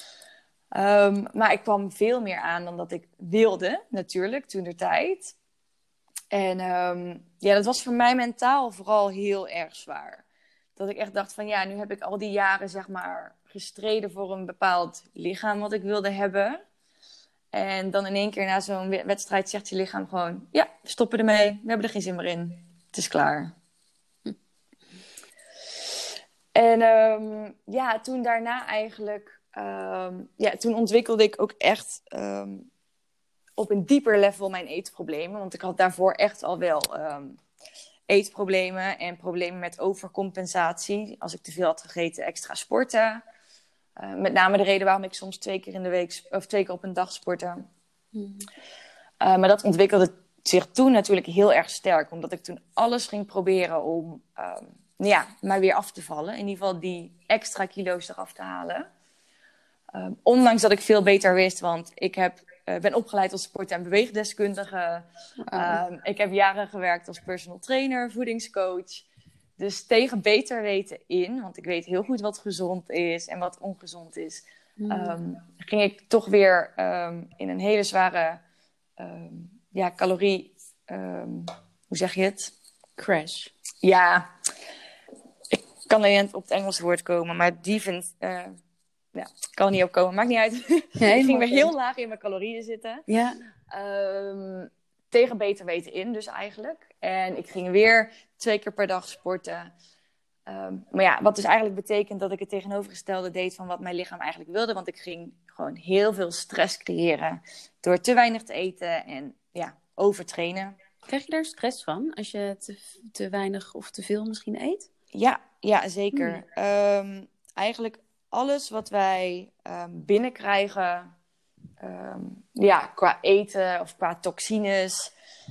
Um, maar ik kwam veel meer aan dan dat ik wilde, natuurlijk, toen de tijd. En um, ja, dat was voor mij mentaal vooral heel erg zwaar. Dat ik echt dacht van ja, nu heb ik al die jaren zeg maar gestreden voor een bepaald lichaam wat ik wilde hebben. En dan in één keer na zo'n wedstrijd zegt je lichaam gewoon: Ja, stoppen ermee. We hebben er geen zin meer in. Het is klaar. En um, ja, toen daarna eigenlijk, um, ja, toen ontwikkelde ik ook echt um, op een dieper level mijn eetproblemen. Want ik had daarvoor echt al wel eetproblemen en problemen met overcompensatie. Als ik te veel had gegeten, extra sporten. Uh, met name de reden waarom ik soms twee keer in de week of twee keer op een dag sportte. Hmm. Uh, maar dat ontwikkelde zich toen natuurlijk heel erg sterk, omdat ik toen alles ging proberen om um, ja, maar weer af te vallen. In ieder geval die extra kilo's eraf te halen. Um, ondanks dat ik veel beter wist, want ik heb, uh, ben opgeleid als sport- en beweegdeskundige. Wow. Um, ik heb jaren gewerkt als personal trainer, voedingscoach. Dus tegen beter weten in, want ik weet heel goed wat gezond is en wat ongezond is, mm. um, ging ik toch weer um, in een hele zware ja, calorie. hoe zeg je het? Crash. Ja, ik kan alleen op het Engelse woord komen, maar die vindt. Uh, ja, kan er niet op komen, maakt niet uit. Nee, ik ging weer heel laag in mijn calorieën zitten. Ja. tegen beter weten in, dus eigenlijk. En ik ging weer twee keer per dag sporten. Um, maar ja, wat dus eigenlijk betekent dat ik het tegenovergestelde deed van wat mijn lichaam eigenlijk wilde. Want ik ging gewoon heel veel stress creëren door te weinig te eten en ja, overtrainen. Krijg je daar stress van als je te, te weinig of te veel misschien eet? Ja, ja zeker. Hmm. Um, eigenlijk alles wat wij um, binnenkrijgen, ja, qua eten of qua toxines